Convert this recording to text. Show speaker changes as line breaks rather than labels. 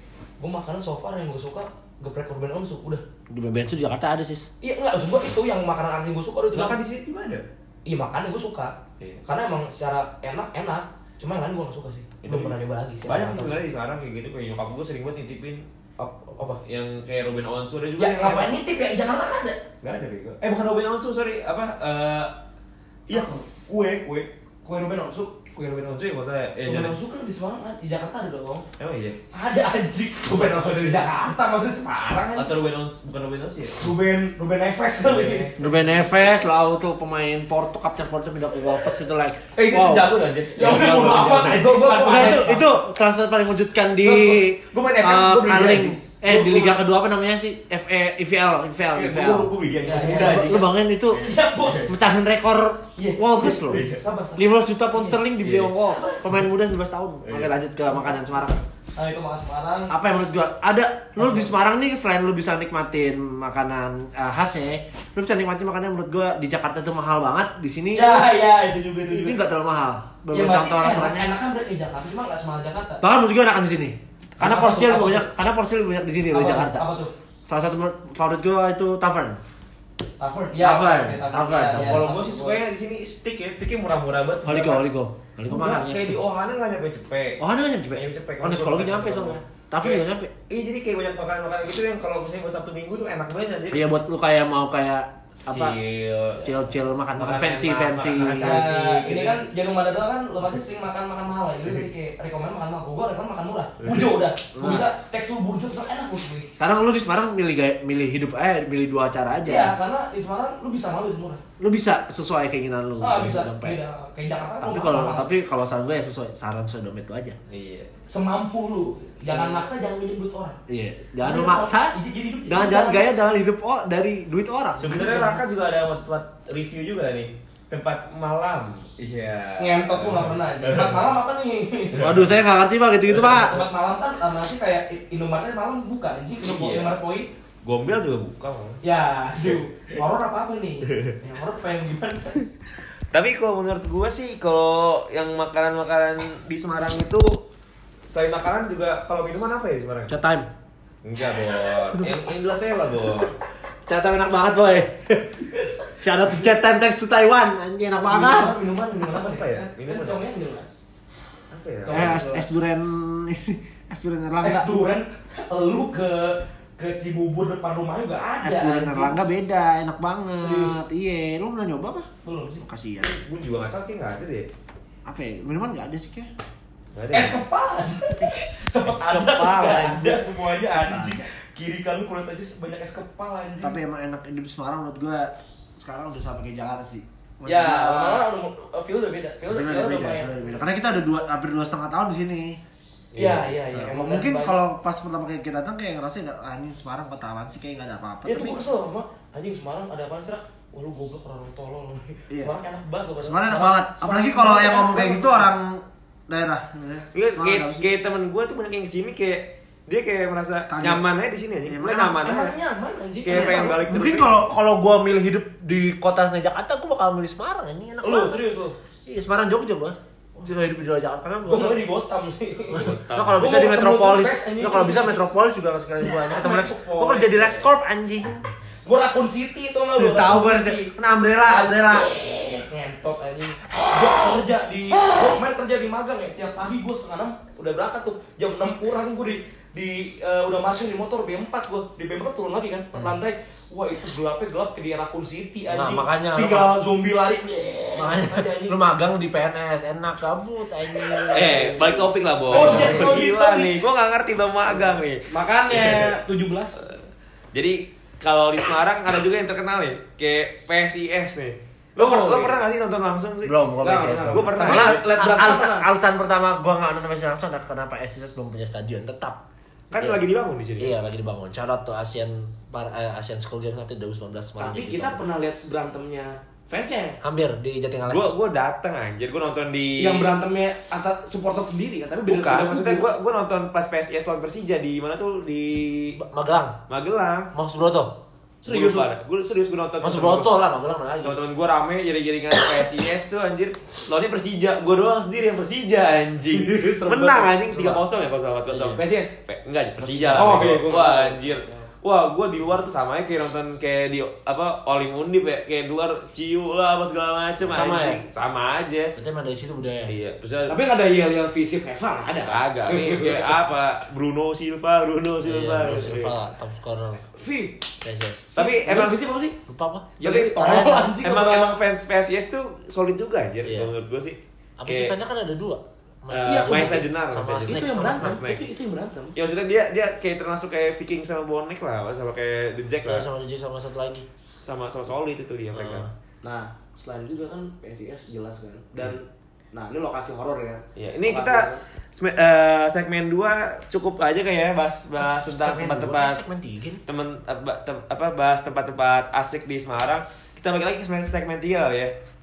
Gua makanan so far yang gua suka geprek Ruben Onsu udah.
Di Bensu di Jakarta ada sih.
Iya enggak, gua itu yang makanan artis gua suka udah itu.
Bahkan di sini juga ada.
Iya makanan gua suka.
Iya.
Karena emang secara enak enak. Cuma yang lain gua gak suka sih. Itu pernah nyoba lagi sih.
Banyak sebenarnya sekarang kayak gitu kayak nyokap gue sering banget nitipin
Ap- apa?
yang kayak Ruben Onsu ada juga
Ya
yang
ngapain nitip ya? Di Jakarta kan ada.
Gak ada bego. Eh bukan Ruben Onsu, sorry. Apa eh iya kue, kue.
Kue Ruben Onsu.
Kue Ruben Onsu ya maksudnya ya
Ruben
jangan.
Onsu kan di Semarang kan? Di Jakarta ada dong.
Emang iya.
Ada anjing. Ruben Onsu di Jakarta maksudnya Semarang kan?
Atau Ruben Onsu bukan Ruben Onsu ya?
Ruben Ruben Neves kali ini.
Ruben Neves lalu tuh pemain Porto kapten Porto pindah ke Wolves itu like
Eh itu
wow.
jago anjir.
Ya udah gua gua
Nah, itu itu transfer paling mengejutkan di
Gua- gua main FM,
eh, Eh di liga kedua apa namanya sih? FE IVL, IVL, IVL.
Gue gue bikin
Ya,
masih
ya,
muda
ya.
anjing.
Lu bangin itu
Siap bos.
mecahin rekor
Iya.
Wolves loh.
Iya.
Sabar, sabar.
15 juta pound sterling dibeli
Iya.
sama Wolves. Pemain muda 19 tahun. Oke lanjut ke makanan Semarang.
Nah itu makan Semarang.
Apa yang menurut gua ada lu di Semarang nih selain lu bisa nikmatin makanan eh, khas ya, lu bisa nikmatin makanan yang menurut gua di Jakarta tuh mahal banget, di sini
Ya ya itu juga itu
ini
juga.
nggak terlalu mahal.
Ya,
Beberapa
berarti
contoh
enak,
restorannya.
enak kan berarti Jakarta cuma nggak semahal Jakarta.
Bahkan menurut gua enakan di sini. Karena
Apa
porsi
tuh?
lebih banyak, karena porsi lebih banyak di sini di Jakarta.
Apa tuh?
Salah satu favorit gue itu Tavern.
Tavern.
Tavern,
oke,
tavern.
ya, ya,
Kalau gue sih sukanya di sini stick ya, sticknya murah-murah banget.
Holiko, Holiko. Holiko mahal.
kayak di Ohana nggak nyampe cepet.
Oh, ada nyampe.
Nyampe cepet.
Oh, psikologi nyampe soalnya. Tapi juga nyampe.
Iya jadi kayak banyak makanan-makanan gitu yang kalau misalnya buat Sabtu Minggu tuh enak banget jadi.
Iya buat lu kayak mau kayak apa?
Chill.
Chill chill makan makan fancy
enak,
fancy.
makan
Nah, ini
gitu.
kan Jarum Madada kan lo pasti sering makan makan mahal ya. Jadi kayak rekomend makan mahal. Gue rekomend makan murah. Burjo udah. Gue bisa tekstur burjo tuh enak gue.
Sekarang lu di Semarang milih gaya, milih hidup eh milih dua cara aja.
Iya, karena di Semarang lu bisa malu bisa murah.
Lu bisa sesuai keinginan lu.
Ah, bisa.
Dompet.
Beda. Kayak Jakarta kan
Tapi
lu
kalau tapi kalau saran gue ya sesuai saran sesuai dompet lu aja.
Iya.
semampu lu. Jangan maksa, jangan minjem duit orang.
Iya. Jangan lu maksa.
hidup-
Jangan
hidup
jangan gaya jangan hidup oh, dari duit orang.
Sebenarnya Raka juga ada tempat review juga nih. Tempat malam. Iya.
Ngentot gua nggak pernah. Tempat malam apa nih?
Waduh, saya nggak ngerti pak gitu-gitu pak.
Tempat malam kan sama sih kayak Indomaret malam buka anjing. Indomaret
Iya. Gombel juga buka malah.
Ya, aduh. Horor apa apa nih? Yang horor pengen gimana?
Tapi kalau menurut gua sih kalau yang makanan-makanan di Semarang itu selain makanan juga kalau minuman apa ya di Semarang?
Chat time.
Enggak, Bor. yang yang jelas saya lah, Bor.
Chat time enak banget boy. Shout out to chat time thanks to Taiwan. Anjing enak banget.
Minuman, minuman, minuman apa
Apa ya?
Kan
Minuman.
contohnya yang jelas.
Apa ya?
Eh, es, es duren es duren Erlangga.
Es duren, lu ke ke Cibubur depan rumahnya juga ada.
Es
anjing.
Erlangga beda, enak banget.
Serius?
Iya, lu pernah nyoba apa?
Belum sih.
Kasihan.
Gua juga nggak tahu kayak nggak ada deh.
Apa ya? Minuman nggak ada sih kayak.
Ada.
Es kepala. Cepet
Es
ada,
kepala,
ada semuanya anjing. Kiri kanan kulit aja banyak es kepala anjing.
Tapi emang enak hidup di Semarang menurut gua sekarang udah sampai ke Jakarta sih. Maksud
ya, malah udah feel udah beda. Feel udah
udah
udah
beda,
lumayan.
feel udah beda. Karena kita udah dua, hampir dua setengah tahun di sini.
Iya, iya, iya.
Nah,
Emang
mungkin kalau pas pertama kali kita datang kayak ngerasa nggak ah, ini Semarang kota apaan sih kayak nggak ada apa-apa.
Ya
Tapi
kesel sama anjing Semarang ada apaan serak? Wah lu goblok orang tolol lu.
Iya.
Semarang enak banget.
Semarang enak banget. Apalagi kalau yang ngomong kayak gitu orang daerah.
Iya,
Semarang
kayak,
sih?
kayak temen gue tuh banyak yang ke sini kayak dia kayak merasa
Kaget.
nyaman aja di sini aja.
Iya,
Gue nyaman aja.
nyaman anjing.
Kayak pengen balik terus.
Mungkin kalau kalau gua milih hidup di kota Jakarta, gua bakal milih Semarang ini enak
Lu
banget.
serius lu.
Iya, Semarang Jogja gua. Juga hidup di luar Jakarta karena
Gue di Gotham sih.
Nah, kalau bisa di Metropolis,
anjing.
nah, kalau bisa Metropolis juga gua. Ini ketemu Lex,
Metropolis.
gua kerja di LexCorp anjing.
Gue Raccoon City tuh mah lu.
Tahu
City.
kena umbrella, umbrella.
Ngentot anjing. Gue kerja di gue kemarin kerja di magang ya. Tiap pagi gue setengah enam udah berangkat tuh. Jam 6 kurang gue di di eh, udah masuk di motor B4 gue di B4 turun lagi kan per lantai wah itu gelapnya gelap kayak di Raccoon City
Hmm. Nah,
anjing
makanya
tinggal zombie lari
Makanya
anjing.
lu magang di PNS enak kabut anjing.
Eh, balik topik lah, Bo.
Oh, iya, sorry,
Gila
sorry.
nih, gue gak ngerti bang magang nih.
makanya 17
Jadi kalau di Semarang ada juga yang terkenal nih, kayak PSIS nih. Lo,
Oh,
lo
iya.
pernah gak sih nonton langsung sih?
Belum, gua
Nggak,
PSIS.
nggak.
Gua pernah.
Soalnya alasan, pertama gua nggak nonton PSIS langsung adalah kenapa PSIS belum punya stadion tetap.
Kan
Iya.
lagi dibangun di sini.
Iya, lagi dibangun. Syarat tuh Asian Par eh, Asian School Games nanti 2019 Semarang.
tapi kita pernah lihat berantemnya fansnya
hampir di Jatinangor.
Gue gue dateng anjir, gue nonton di.
yang berantemnya antar supporter sendiri kan tapi beda
Bukan,
beda
maksudnya gue gue nonton pas PSIS lawan Persija di mana tuh di
Magelang.
Magelang.
Mau Subroto.
Serius lu?
Gue serius gue nonton.
Mau Subroto lah, Magelang mana lagi.
Teman-teman gue rame jadi-jadikan PSIS tuh anjir. Lawannya Persija, gue doang sendiri yang Persija anjing. Menang anjing 3-0 ya kalau salah 4-0.
PSIS
Enggak, Persija.
Oh, iya, ngerti.
anjir. Wah, gue di luar tuh sama aja kayak nonton kayak di apa Olim Undip ya, kayak di luar ciu lah apa segala macem
Sama
anjing. Sama aja.
Berarti emang dari situ budaya.
Iya, terus
tapi nggak ada yel yel visip Eva nggak ada kan?
agak nih kayak apa Bruno Silva, Bruno Silva.
Iya, Silva top scorer
V.
Tapi emang
visip apa sih
Lupa apa?
Ya,
Tapi emang emang fans PSIS tuh solid juga anjir
Iya.
menurut gue sih.
Apa sih
Kayak-
fansnya kan ada dua.
Eh,
Iya,
Maestro
itu-
Jenar,
sama
Maestro
itu yang berantem itu itu yang berantem
Ya maksudnya dia dia kayak termasuk kayak Viking sama bonek lah, sama kayak The Jack
Ya,
lah,
sama DJ sama satu lagi.
sama sama solid itu dia mereka.
Ah.
nah selain itu juga kan PSIS jelas kan dan nah ini lokasi horor ya
Iya, ini
Lokasi
kita
horor.
sme- eh, segmen 2 cukup aja kayak bahas bahas tentang tempat-tempat
nih.
temen apa tem- apa bahas tempat-tempat asik di Semarang. Kita balik lagi ke segmen segmen 3 ya.